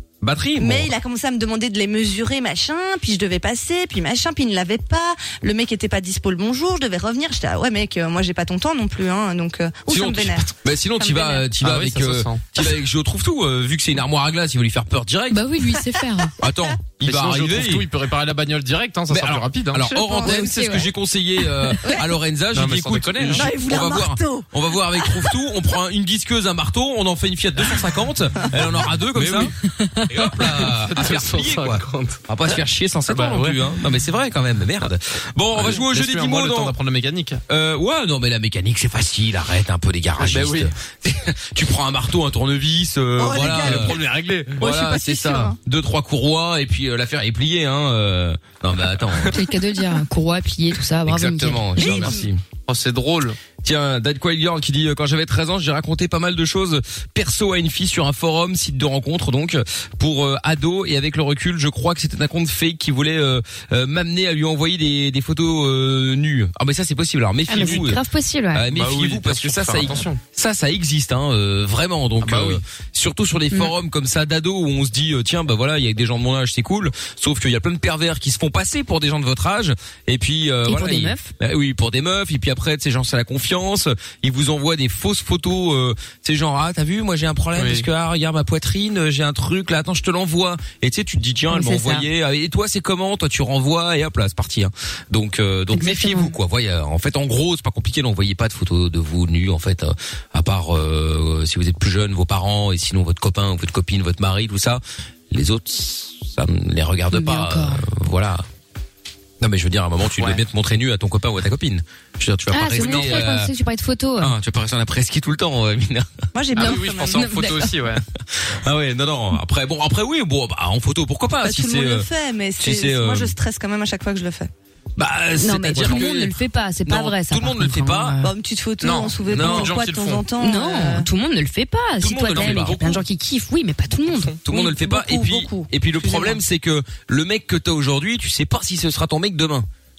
Batterie, bon. Mais il a commencé à me demander de les mesurer, machin, puis je devais passer, puis machin, puis il ne l'avait pas. Le mec était pas dispo le bonjour, je devais revenir. J'étais, ah ouais, mec, euh, moi j'ai pas ton temps non plus, hein, donc, euh, ouh, ça Sinon, me tu- vénère. Bah, sinon Ça tu me vas, vénère. euh, tu vas Ah oui, avec, ça se euh, sent. tu vas avec je trouve tout. euh, vu que c'est une armoire à glace, il va lui faire peur direct. Bah oui, lui, il sait faire. Attends, Ah. il Mais va sinon, je arriver. trouve tout, il peut réparer la bagnole direct, hein, ça Mais sera plus rapide. Hein. Alors Je hors pense antenne, aussi, c'est ce que ouais. j'ai conseillé euh, à Lorenza. J'ai Non, dit mais sans écoute, déconner, hein. je- Non, il voulait on va un voir, marteau. on va voir avec trouve tout. On prend une disqueuse, un marteau, on en fait une Fiat 250. Elle en aura deux comme Mais ça. Et hop là, à se faire plier, quoi. 250. On va pas se faire chier sans ça Bah, non ouais. plus. Hein. Non mais c'est vrai quand même. Merde. Bon, on va Allez, jouer au jeu des laisse-lui un 10 mois mots le temps dans. d'apprendre la mécanique. Euh, ouais, non mais la mécanique c'est facile. Arrête un peu les garagistes. Ah, bah tu prends un marteau, un tournevis. euh, Oh, les voilà. gars, le euh, est réglé. je suis Voilà, pas c'est si sûre, ça. hein. Deux trois courroies et puis euh, l'affaire est pliée. Hein. euh. Non mais attends. C'est le cas de le dire. hein. Courroie, plié, tout ça. Bravo, Exactement. Je te Bim. remercie. Oh, c'est drôle. Tiens, Dad Quail Girl qui dit euh, quand j'avais 13 ans, j'ai raconté pas mal de choses perso à une fille sur un forum, site de rencontre donc pour euh, ados et avec le recul, je crois que c'était un compte fake qui voulait euh, euh, m'amener à lui envoyer des, des photos euh, nues. Ah mais ça c'est possible. Alors Ah, mais c'est méfiez-vous. grave possible, ouais. Bah Euh, méfiez-vous oui, bien parce que sûr, ça faut ça faire existe. attention. Ah Ça ça existe hein, euh, vraiment donc bah oui. euh, surtout sur les Mm. forums comme ça d'ados où on se dit euh, tiens bah voilà, il y a des gens de mon âge, c'est cool, sauf qu'il y a plein de pervers qui se font passer pour des gens de votre âge et puis euh, Et voilà, pour des ils- meufs. bah oui, pour des meufs. Et puis après, ces gens, c'est la confiance. Ils vous envoient des fausses photos. Euh, c'est genre, ah, t'as vu, moi j'ai un problème Oui. parce que ah, regarde ma poitrine, euh, j'ai un truc là. Attends, je te l'envoie. Et tu sais, tu te dis tiens, Oui, elle m'a c'est ça. envoyé. Ah, Et toi, c'est comment Toi, tu renvoies et hop là, c'est parti. hein. Donc, euh, donc méfiez-vous quoi. Voyez, euh, en fait, en gros, c'est pas compliqué. N'envoyez pas de photos de vous nus en fait, euh, à part euh, si vous êtes plus jeune, vos parents et sinon votre copain, votre copine, votre mari, tout ça. Les autres, ça ne les regarde pas. euh, voilà. Non mais je veux dire à un moment tu dois bien te montrer nu à ton copain ou à ta copine. Je veux dire tu vas Ah, pas c'est rester mon frère, euh, je pensais que tu parlais de photos. ah, tu vas pas rester en après-ski tout le temps euh, Mina. Moi j'ai bien. Ah oui, je pensais en photo aussi, ouais. Ah ouais, non non, après bon après oui, bon bah, en photo pourquoi pas Bah, si tout le c'est monde le euh, fait, mais si c'est c'est, euh, moi je stresse quand même à chaque fois que je le fais. bah Non, mais tout c'est-à-dire le monde ne que le fait pas, c'est pas Non, vrai ça. tout le par monde ne le contre, fait pas. hein. Bah, une petite photo, Non, on se souvient non, pas de gens quoi qui de le temps font. en temps. Non, euh, tout le monde ne le fait pas. Si monde toi ne le fait t'aimes, pas. il y a plein de gens qui kiffent, oui, mais pas tout le monde. tout le monde ne le fait pas et puis et puis le problème c'est que le mec que t'as aujourd'hui, tu sais pas si ce sera ton mec demain.